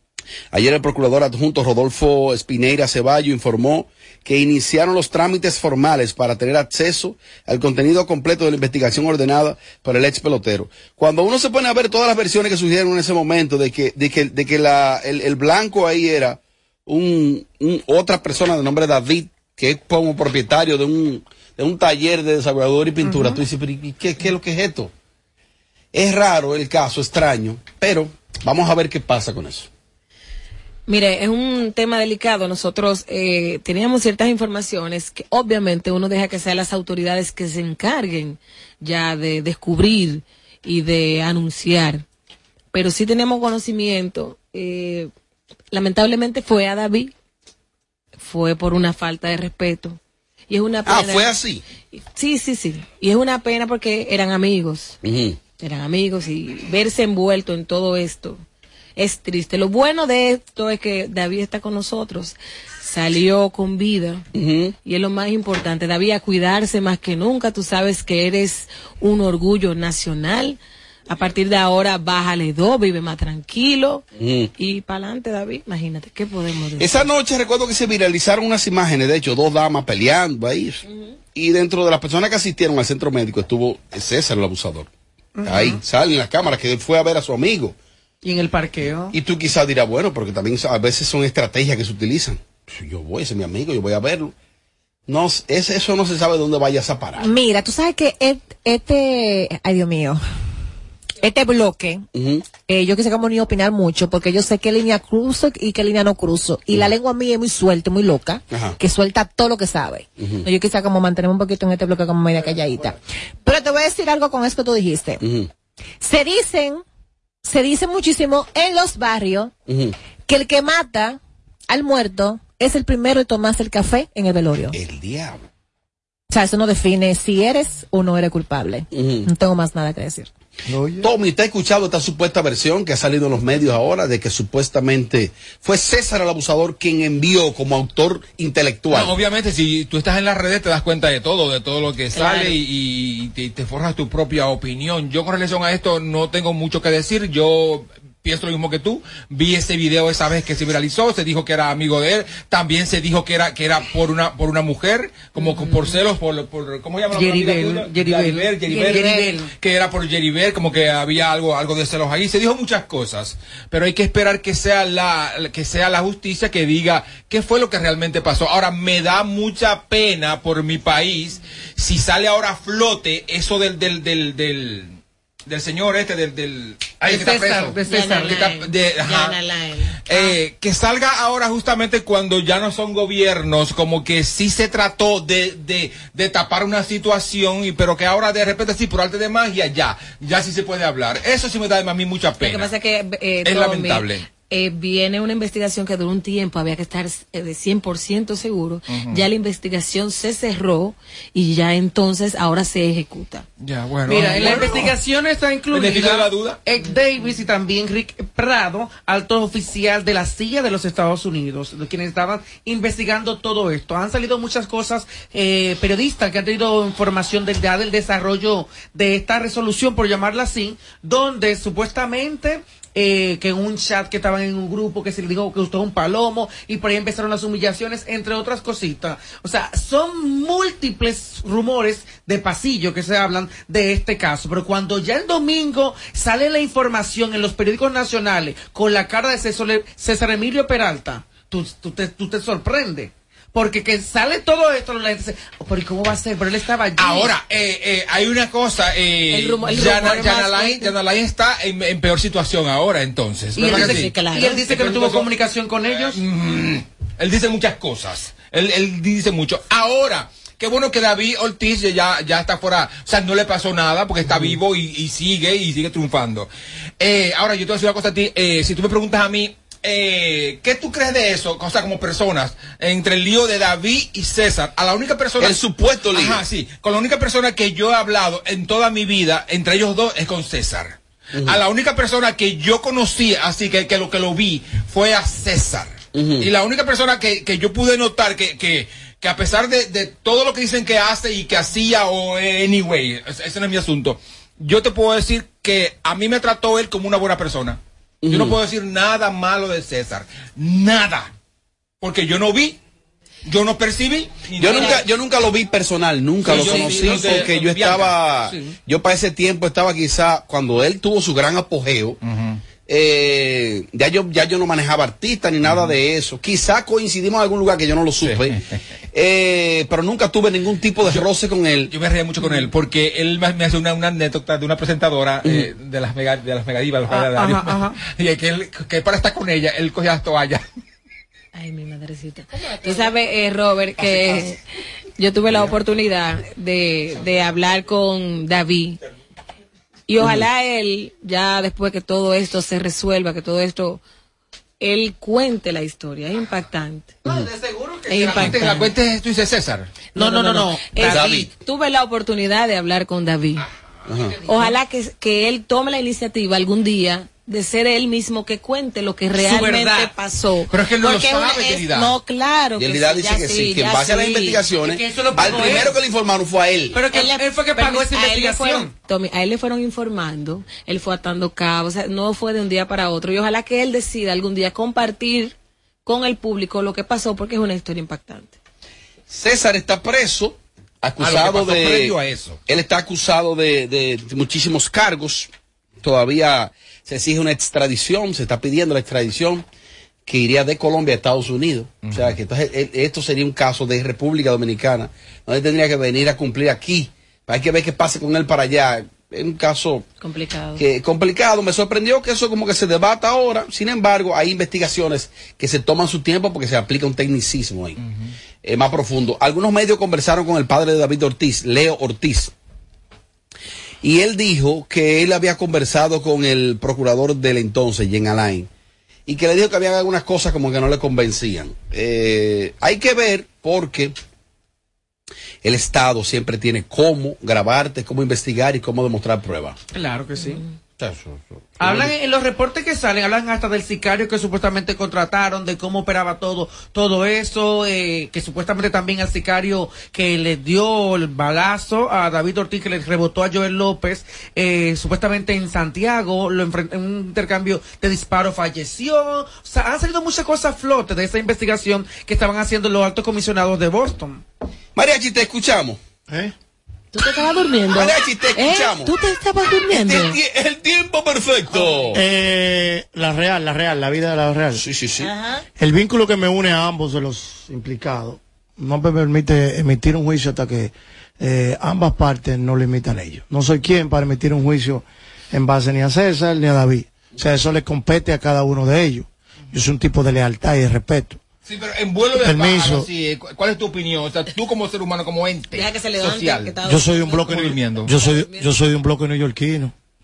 Ayer el procurador adjunto Rodolfo Espineira Ceballo informó que iniciaron los trámites formales para tener acceso al contenido completo de la investigación ordenada por el ex pelotero. Cuando uno se pone a ver todas las versiones que surgieron en ese momento de que, de que, de que la- el, el blanco ahí era un, un- otra persona de nombre David, que es como propietario de un, de un taller de desarrollador y pintura, tú dices, pero ¿y qué, qué es lo que es esto? Es raro el caso, extraño, pero vamos a ver qué pasa con eso. Mire, es un tema delicado. Nosotros eh, teníamos ciertas informaciones que obviamente uno deja que sean las autoridades que se encarguen ya de descubrir y de anunciar. Pero sí tenemos conocimiento. eh, lamentablemente fue a David, fue por una falta de respeto. Y es una pena. Ah, fue así. Sí, sí, sí. Y es una pena porque eran amigos Ujú. eran amigos y verse envuelto en todo esto es triste. Lo bueno de esto es que David está con nosotros, salió con vida Ujú. y es lo más importante. David, a cuidarse más que nunca, tú sabes que eres un orgullo nacional. A partir de ahora, bájale dos, vive más tranquilo Ujú. y para adelante, David. Imagínate, ¿qué podemos decir? Esa noche recuerdo que se viralizaron unas imágenes, de hecho, dos damas peleando ahí. Y dentro de las personas que asistieron al centro médico estuvo César el abusador. Ahí salen las cámaras que él fue a ver a su amigo. Y en el parqueo. Y tú quizás dirás, bueno, porque también a veces son estrategias que se utilizan. Si Yo voy, ese es mi amigo, yo voy a verlo. No, es, eso no se sabe dónde vayas a parar. Mira, tú sabes que et- este, ay Dios mío, este bloque, Ujú. eh, yo quise como ni opinar mucho porque yo sé qué línea cruzo y qué línea no cruzo. Y la lengua mía es muy suelta, muy loca, Ajá. que suelta todo lo que sabe. No, Yo quise como mantenerme un poquito en este bloque como media calladita. Pero te voy a decir algo con eso que tú dijiste. Ujú. Se dicen, se dice muchísimo en los barrios Ujú. que el que mata al muerto es el primero en tomarse el café en el velorio. El diablo. O sea, eso no define si eres o no eres culpable. Ujú. No tengo más nada que decir. Tommy, ¿te ha escuchado esta supuesta versión que ha salido en los medios ahora de que supuestamente fue César el abusador quien envió como autor intelectual? No, obviamente, si tú estás en las redes te das cuenta de todo, de todo lo que Claro. sale y, y te, te forjas tu propia opinión. Yo con relación a esto no tengo mucho que decir. Yo pienso lo mismo que tú. Vi ese video esa vez que se viralizó, se dijo que era amigo de él. También se dijo que era que era por una por una mujer, como con- por celos, por, por ¿cómo se llama? la Jerry amiga Bell, tuya? Jerry Jerry Bell. Bell, Jerry Bell. Jerry Bell. que era por Jerry Bell, como que había algo, algo de celos ahí. Se dijo muchas cosas, pero hay que esperar que sea la, que sea la justicia que diga qué fue lo que realmente pasó. Ahora, me da mucha pena por mi país si sale ahora a flote eso del, del, del, del, del señor este, del, del, ay, De que está César, preso. de César. Que está- de- ajá. Eh, que salga ahora justamente cuando ya no son gobiernos, como que sí se trató de, de, de tapar una situación, y pero que ahora de repente sí, por arte de magia, ya, ya sí se puede hablar. Eso sí me da a mí mucha Lo que pena. pasa es que eh, Es Tommy, lamentable. eh, viene una investigación que duró un tiempo, había que estar eh, de 100% seguro. Ya la investigación se cerró y ya entonces ahora se ejecuta. Ya, bueno. Mira, en la Bueno. investigación está Beneficio incluida de la duda. Ed Davis y también Rick Prado, alto oficial de la CIA de los Estados Unidos, los quienes estaban investigando todo esto. Han salido muchas cosas, eh, periodistas que han tenido información del, ya del desarrollo de esta resolución, por llamarla así, donde supuestamente eh, que en un chat que estaban en un grupo que se le dijo que usted es un palomo y por ahí empezaron las humillaciones, entre otras cositas. O sea, son múltiples rumores de pasillo que se hablan de este caso. Pero cuando ya el domingo sale la información en los periódicos nacionales con la cara de César, César Emilio Peralta, tú, tú te, tú te sorprende. Porque que sale todo esto, la gente dice, "Oh, pero ¿y ¿cómo va a ser? Pero él estaba allí. Ahora, eh, eh, hay una cosa, eh, El rumor- el Yana- rumor Yana más Lain- fuerte. Yana Lain está en, en peor situación ahora, entonces. Y él, ¿verdad que dice, sí? claro. y él dice que no tuvo Entonces, comunicación con ellos. Mm, él dice muchas cosas. Él, él dice mucho. Ahora, qué bueno que David Ortiz ya, ya está fuera. O sea, no le pasó nada porque está vivo y, y sigue y sigue triunfando. Eh, ahora, yo te voy a decir una cosa a ti. Eh, si tú me preguntas a mí, eh, ¿qué tú crees de eso? O sea, como personas, entre el lío de David y César, a la única persona. El supuesto lío. Ajá, sí. Con la única persona que yo he hablado en toda mi vida, entre ellos dos, es con César. A la única persona que yo conocí, así que, que lo que lo vi, fue a César. Y la única persona que, que yo pude notar que, que, que a pesar de, de todo lo que dicen que hace y que hacía o eh, anyway, es- ese no es mi asunto. Yo te puedo decir que a mí me trató él como una buena persona. Yo no puedo decir nada malo de César. Nada. Porque yo no vi, yo no percibí. ni Yo nada. nunca, yo nunca lo vi personal, nunca Sí, lo yo sí, conocí sí, no sé, porque yo Bianca. estaba, Sí. yo para ese tiempo estaba quizá, cuando él tuvo su gran apogeo, eh, ya yo, ya yo no manejaba artista ni nada de eso. Quizá coincidimos en algún lugar que yo no lo supe. eh, pero nunca tuve ningún tipo de roce con él. Yo me reía mucho con él porque él me me hace una, una anécdota de una presentadora eh, de las mega, de las megadivas, los Ah, radios. ajá, ajá. y que, él, que para estar con ella, él cogía las toallas. Ay, mi madrecita. Tú sabes, eh, Robert, que yo tuve la oportunidad de, de hablar con David. Y ojalá él, ya después que todo esto se resuelva, que todo esto, él cuente la historia. Es impactante. de seguro Es La cuenta- impactante. la cuenta es, tú dices César. No, no, no, no. Eh, David. Tuve la oportunidad de hablar con David. Ojalá que, que él tome la iniciativa algún día de ser él mismo que cuente lo que realmente verdad. pasó. Pero es que él no lo Porque sabe, una- es- Yelida. No, claro. Yelida sí, dice ya que sí, que en ya base a las sí. investigaciones, Es que eso lo al pagó primero él. que le informaron fue a él. Pero que él, le- fue que pagó esa permiso, a él le fueron- investigación. Tommy, a él le fueron informando, él fue atando cabos, o sea, no fue de un día para otro. Y ojalá que él decida algún día compartir con el público lo que pasó, porque es una historia impactante. César está preso, A Ah, lo que acusado pasó de. previo a eso. Él está acusado de, de muchísimos cargos. Todavía se exige una extradición, se está pidiendo la extradición que iría de Colombia a Estados Unidos. O sea, que entonces él- esto sería un caso de República Dominicana, donde tendría que venir a cumplir aquí. Hay que ver qué pasa con él para allá. Es un caso Complicado. que complicado, me sorprendió que eso como que se debata ahora, sin embargo hay investigaciones que se toman su tiempo porque se aplica un tecnicismo ahí, eh, más profundo. Algunos medios conversaron con el padre de David Ortiz, Leo Ortiz, y él dijo que él había conversado con el procurador del entonces, Jen Alain, y que le dijo que había algunas cosas como que no le convencían. Eh, hay que ver porque el Estado siempre tiene cómo grabarte, cómo investigar y cómo demostrar pruebas. Claro que sí. Hablan Hablan en los reportes que salen, hablan hasta del sicario que supuestamente contrataron, de cómo operaba todo, todo eso, eh, que supuestamente también al sicario que le dio el balazo a David Ortiz, que le rebotó a Joel López, eh, supuestamente en Santiago, lo enfren- en un intercambio de disparos falleció. O sea, han salido muchas cosas a flote de esa investigación que estaban haciendo los altos comisionados de Boston. Mariachi, te escuchamos. ¿Tú te estabas durmiendo? Mariachi, te ¿Eh? escuchamos. ¿Tú te estabas durmiendo? El, tie- el tiempo perfecto. Eh, la real, la real, la vida de la real. Sí, sí, sí. El vínculo que me une a ambos de los implicados no me permite emitir un juicio hasta que eh, ambas partes no lo emitan ellos. No soy quien para emitir un juicio en base ni a César ni a David. O sea, eso le compete a cada uno de ellos. Yo soy un tipo de lealtad y de respeto. Sí, pero en vuelo de Permiso. pájaro, sí, eh, cu- ¿cuál es tu opinión? O sea, tú como ser humano, como ente Deja que se levante, social. que está- Yo soy de un bloque Como durmiendo. yo soy, yo soy de un bloque neoyorquino.